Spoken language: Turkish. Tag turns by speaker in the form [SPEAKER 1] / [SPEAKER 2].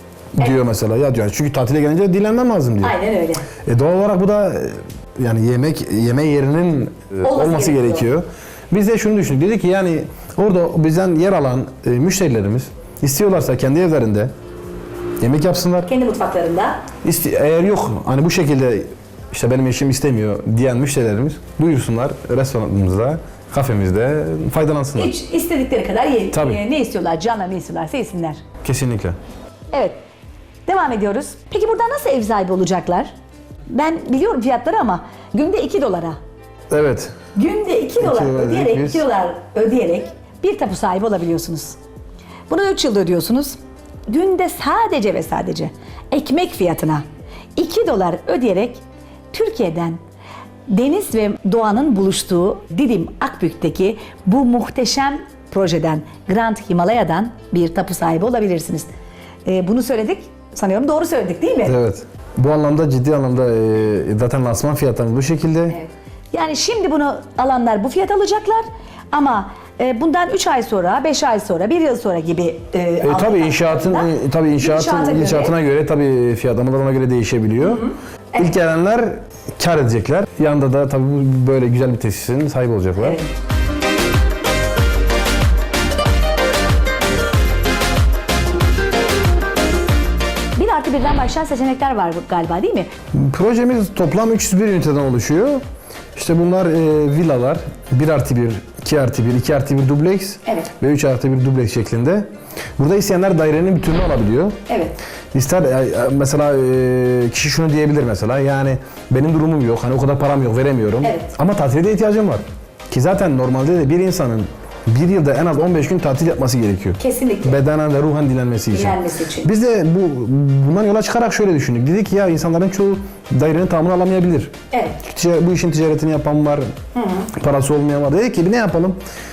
[SPEAKER 1] diyor mesela. Ya diyor çünkü tatile gelince dinlenmem lazım diyor.
[SPEAKER 2] Aynen öyle.
[SPEAKER 1] E doğal olarak bu da e, yani yemek yeme yerinin e,
[SPEAKER 2] Olması
[SPEAKER 1] olması,
[SPEAKER 2] gerekiyor.
[SPEAKER 1] gerekiyor. Biz de şunu düşündük. Dedik ki yani orada bizden yer alan e, müşterilerimiz istiyorlarsa kendi evlerinde yemek yapsınlar.
[SPEAKER 2] Kendi mutfaklarında.
[SPEAKER 1] İste- eğer yok hani bu şekilde işte benim eşim istemiyor diyen müşterilerimiz buyursunlar restoranımızda, kafemizde faydalansınlar.
[SPEAKER 2] Hiç istedikleri kadar ye.
[SPEAKER 1] Tabii.
[SPEAKER 2] e, ne istiyorlar, canlar ne istiyorlarsa yesinler.
[SPEAKER 1] Kesinlikle.
[SPEAKER 2] Evet. Devam ediyoruz. Peki burada nasıl ev sahibi olacaklar? Ben biliyorum fiyatları ama günde 2 dolara.
[SPEAKER 1] Evet.
[SPEAKER 2] Günde 2 dolar
[SPEAKER 1] dolar
[SPEAKER 2] ödeyerek,
[SPEAKER 1] biz-
[SPEAKER 2] 2 dolar ödeyerek bir tapu sahibi olabiliyorsunuz. Bunu 3 yılda ödüyorsunuz. Günde sadece ve sadece ekmek fiyatına 2 dolar ödeyerek Türkiye'den deniz ve doğanın buluştuğu Didim Akbük'teki bu muhteşem projeden Grand Himalaya'dan bir tapu sahibi olabilirsiniz. Ee, bunu söyledik. Sanıyorum doğru söyledik değil mi?
[SPEAKER 1] Evet. Bu anlamda ciddi anlamda e, zaten lansman fiyatlarımız bu şekilde.
[SPEAKER 2] Yani şimdi bunu alanlar bu fiyat alacaklar ama e, bundan 3 ay sonra, 5 ay sonra, 1 yıl sonra gibi e,
[SPEAKER 1] E, tabii inşaatın e, tabii inşaatın
[SPEAKER 2] İnşaata göre-
[SPEAKER 1] inşaatına göre tabii fiyatlamalar ona göre değişebiliyor. İlk gelenler kar edecekler. Yanında da tabii böyle güzel bir tesisin sahibi olacaklar.
[SPEAKER 2] Evet. Artı birden başlayan seçenekler var galiba değil mi?
[SPEAKER 1] Projemiz toplam 301 üniteden oluşuyor. İşte bunlar e, villalar 1 artı 1, 2 artı 1, 2 artı 1 dubleks
[SPEAKER 2] Evet.
[SPEAKER 1] ve 3 artı 1 dubleks şeklinde. Burada isteyenler dairenin bütününü alabiliyor.
[SPEAKER 2] Evet.
[SPEAKER 1] İster e, e, mesela e, kişi şunu diyebilir mesela yani benim durumum yok hani o kadar param yok veremiyorum
[SPEAKER 2] Evet.
[SPEAKER 1] ama tatile de ihtiyacım var. Ki zaten normalde de bir insanın bir yılda en az 15 gün tatil yapması gerekiyor.
[SPEAKER 2] Kesinlikle.
[SPEAKER 1] Bedenen ve ruhen dinlenmesi için.
[SPEAKER 2] Dinlenmesi için.
[SPEAKER 1] Biz de bu bundan yola çıkarak şöyle düşündük. Dedik ki ya insanların çoğu dairenin tamamını alamayabilir.
[SPEAKER 2] Evet.
[SPEAKER 1] Bu işin ticaretini yapan var, parası olmayan var. Dedik ki ne yapalım?